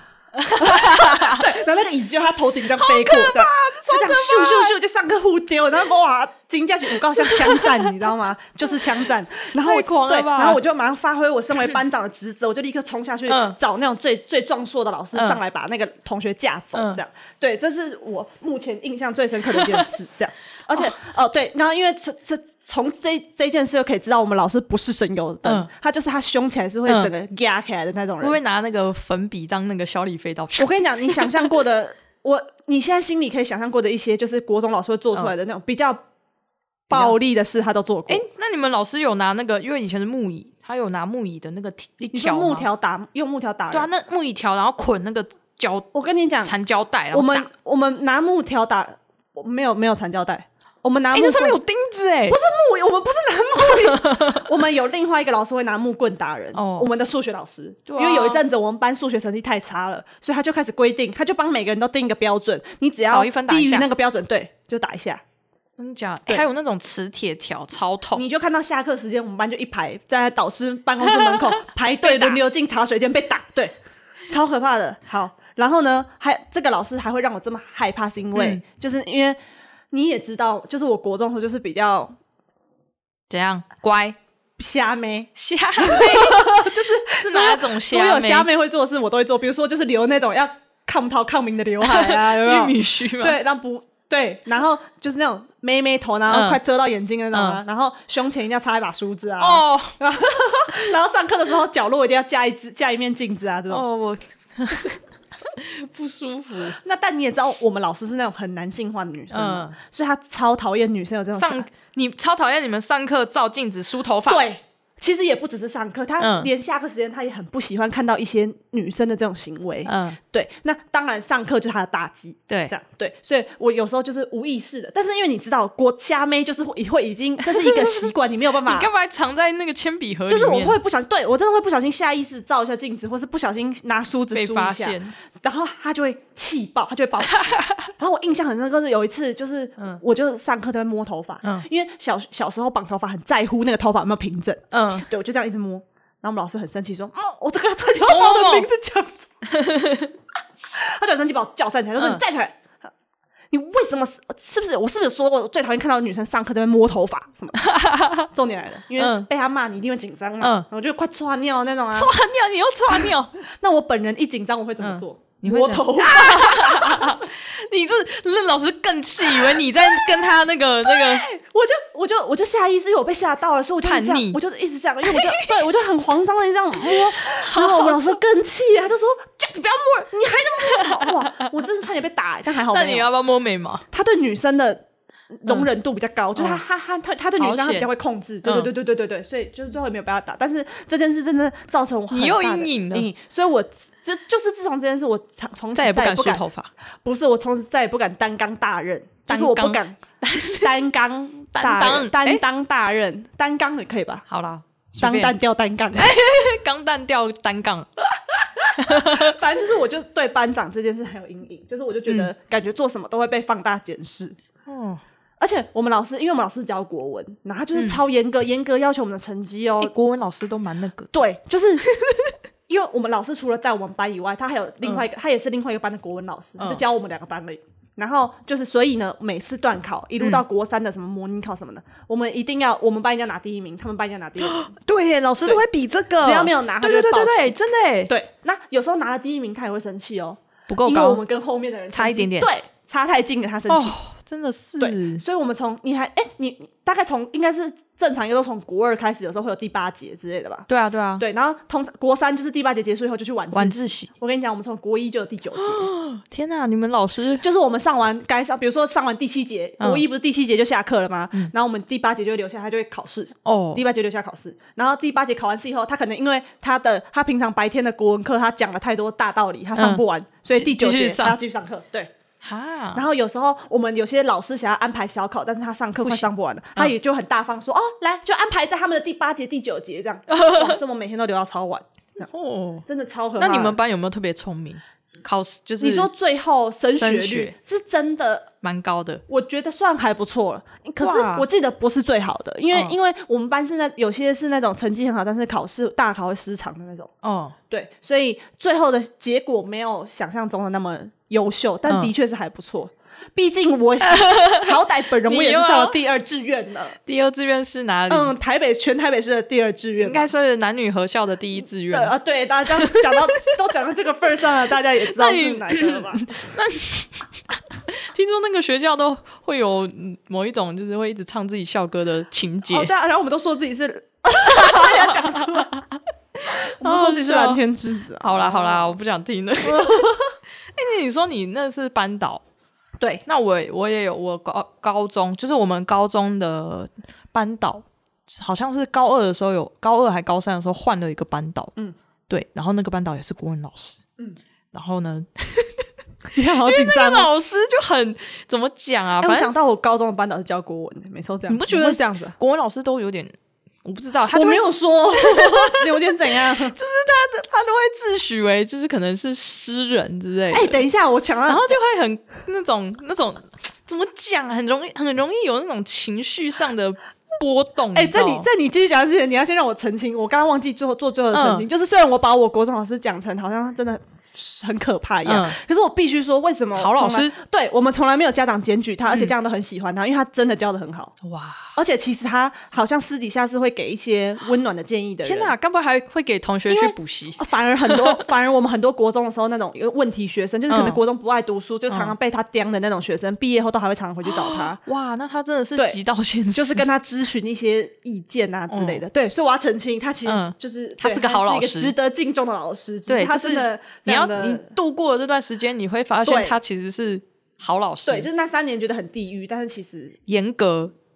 对，然后那个椅子就他头顶这样飞过，这样就这样咻咻咻就上课互丢，然后哇，惊驾起五告像枪战，你知道吗？就是枪 战。然后我太狂了对，吧然后我就马上发挥我身为班长的职责，我就立刻冲下去嗯找那种最最壮硕的老师嗯上来把那个同学架走，嗯这样。对，这是我目前印象最深刻的一件 事，这样。而且哦，对，然后因为这这从这这件事就可以知道，我们老师不是省油灯嗯，他就是他凶起来是会嗯整个压起来的那种会人不。会拿那个粉笔当那个小李 飞刀？我跟你讲，你想象过嗯的，我你现在心里可以想象过的一些，就是国中老师会做出来的那种比较暴力的事他都做过。哎、那你们老师有拿那个？因为以前是木椅，他有拿木椅的那个一你说条吗木？条打用木条打人？对啊，那木椅条，然后捆那个胶我跟你讲，缠胶带，然后嗯我们打我们拿木条打，我没有没有缠胶带，我们拿哎、木那上棍、面有钉子哎、不是木，我们不是拿木 棍，我们有另外一个老师会拿木棍打人。哦我们的数学老师，对啊因为有一阵子我们班数学成绩太差了，所以他就开始规定，他就帮每个人都定一个标准，你只要少一分打低一于下那个标准，对，就打一下。真的假的？对还有那种磁铁条，超痛。你就看到下课时间，我们班就一排在导师办公室门口排队被 打轮流进茶水间被打，对，超可怕的。好，然后呢，还这个老师还会让我这么害怕，是因为、嗯就是因为你也知道，就是我国中的时候就是比较怎样？乖瞎妹，虾 妹，就是是哪种所虾有妹？虾妹会做的事我都会做，比如说就是留那种要抗涛抗明的刘海 啊，有没有？玉米须嘛。，对，让不对，然后就是那种妹妹头，然后嗯快遮到眼睛的那种啊，然后胸前一定要插一把梳子啊，哦 然后上课的时候角落一定要架一只架一面镜子啊，这种。哦， 我不舒服。那但你也知道，我们老师是那种很男性化的女生嘛，嗯所以她超讨厌女生有这种想上你超讨厌你们上课照镜子梳头发，对。其实也不只是上课，她嗯连下课时间她也很不喜欢看到一些女生的这种行为。嗯，对，那当然上课就是她的大忌，对这，样对，所以我有时候就是无意识的，但是因为你知道，国虾妹就是会会已经这是一个习惯，你没有办你法，干嘛藏在那个铅笔盒里啊就面？是我会不小心，对我真的会不小心下意识照一下镜子，或是不小心拿梳子被梳发一下，现，然后他就会气爆，他就会爆气。 然后我印象很深刻是有一次，就是我就上课在那边摸头发，嗯因为小小时候绑头发很在乎那个头发有没有平整，嗯，对我就这样一直摸。然后我们老师很生气说：“哦，我这个这个就要把我的名字讲错。”他就很生气把我叫站起来，他说：“嗯你站起来！你为什么是是不是我是不是说过我最讨厌看到女生上课在那边摸头发什么的？” 重点来了，因为嗯被他骂你一定会紧张嘛，嗯然后就快唰尿那种啊。刷尿，你又刷尿，那我本人一紧张我会怎么做？嗯你会摸怎头发。你这那老师更气，以为你在跟他那个那个，我就我就我就下意识，因为我被吓到了，所以我就一直叛这样逆，我就一直这样，因为我就 对我就很慌张的这样摸，然后我们老师更气啊了，他就说：“这样子不要摸了，你还在那么摸什么？”哇，我 真是差点被打、欸但还好那你没有。要不要摸眉毛？他对女生的容忍度比较高，就是他他他他他对女生嗯好他险比较会控制，对对嗯对对对对对，所以就是最后也没有被他打，但是这件事真的造成我很你又大的阴影了阴影，所以我就就是自从这件事，我从从此再也不不敢梳敢头发，不是，我从此再也不敢担纲大任，担纲但是我不敢 担纲大任担当担当大任，担纲也可以吧？好啦，当随便担掉单杠，钢弹掉单杠， 反正就是我就对班长这件事很有阴影，就是我就觉得感觉做什么都会被放大检视。哦，而且我们老师，因为我们老师教国文，然后他就是超严格，严格要求我们的成绩哦。哎国文老师都蛮那个，对，就是 因为我们老师除了带我们班以外，他还有另外一个，他也是另外一个班的国文老师，他就嗯教我们两个班而已。然后就是，所以呢，每次段考一嗯路到国三的什么模拟考什么的，我们一定要，我们班一定要拿第一名，他们班一定要拿第二名。对耶，老师都会比这个，只要没有拿他对就会哦对对对报对，真的耶，对，那有时候拿了第一名，他也会生气哦，不够因为我高们跟后面的人差一生气点点对，差太近了，他生气。哦，真的是，对，所以我们从你还哎、你你大概从应该是正常，应该都从国二开始，有时候会有第八节之类的吧。对啊对啊，对，然后通常国三就是第八节结束以后就去晚自晚习。自习，我跟你讲，我们从国一就有第九节， 天哪，你们老师就是我们上完该上，比如说上完第七节，嗯国一不是第七节就下课了吗？然后我们第八节就会留下，他就会考试。哦第八节留下考试，然后第八节考完试以后，他可能因为他的他平常白天的国文课他讲了太多大道理，他上不完，所以第九嗯继续节上啊他要继续上课。对，哈，然后有时候我们有些老师想要安排小考，但是他上课快上不完了，啊他也就很大方说：“哦，来就安排在他们的第八节、第九节 这样。”哇，所以我们每天都留到超晚，哦，真的超可怕那的。你们班有没有特别聪明？考试就是你说最后升学升率学是真的蛮高的，我觉得算还不错了，可是哇我记得不是最好的，因为、嗯因为我们班是那有些是那种成绩很好，但是考试大考会失常的那种，哦，对，所以最后的结果没有想象中的那么优秀，但嗯的确是还不错。毕竟 我好歹本人我你也是又上要了第二志愿的，第二志愿是哪里？嗯，台北全台北市的第二志愿应吧。该说是男女合校的第一志对愿。啊，对，大家讲到 都讲到这个份儿上了，大家也知道那是你哪个了哦吧？听说那个学校都会有嗯某一种，就是会一直唱自己校歌的情节哦，，对啊，然后我们都说自己是， 差点讲出来， 我们都说自己是好好笑蓝天哦之子啊。 好啦好啦，我不想听了。哎、那你说你那是班导，对，那我我也有，我高高中就是我们高中的班导，好像是高二的时候有，高二还高三的时候换了一个班导，嗯嗯，对，然后那个班导也是国文老师，嗯嗯，然后呢， 你看好紧那张个哦。老师就很怎么讲啊，哎反我正想到我高中的班导是教国文的，每次都这样，你不觉得会这样子啊？国文老师都有点。我不知道，他我就会没有 说有点怎样。他都会自诩为就是可能是诗人之类的， 哎，等一下，我抢然到后就会很那种那种怎么讲，很容易很容易有那种情绪上的波动。哎、你知这道里这你继续讲之前，你要先让我澄清，我刚刚忘记最后做最后的澄清，嗯就是虽然我把我国中老师讲成好像真的很可怕一样，嗯可是我必须说，为什么好老从来师对我们从来没有家长检举他，而且家长都很喜欢他，因为他真的教的很好，哇，而且其实他好像私底下是会给一些温暖的建议的人。天哪，该不会还会给同学去补习？啊反而很 多，反而我们很多国中的时候那种有问题学生，就是可能嗯国中不爱读书，就常常被他刁的那种学生，毕业后都还会常常回去找他。哇，那他真的是对急到现实，就是跟他咨询一些意见啊之类的。对，所以我要澄清，他其实哦嗯就是、对他是个好老师他是一个值得敬重的老师。只对是他就是真的 你非要常的，你度过这段时间，你会发现对他其实是好老师，对，就是那三年觉得很地狱，但是其实严格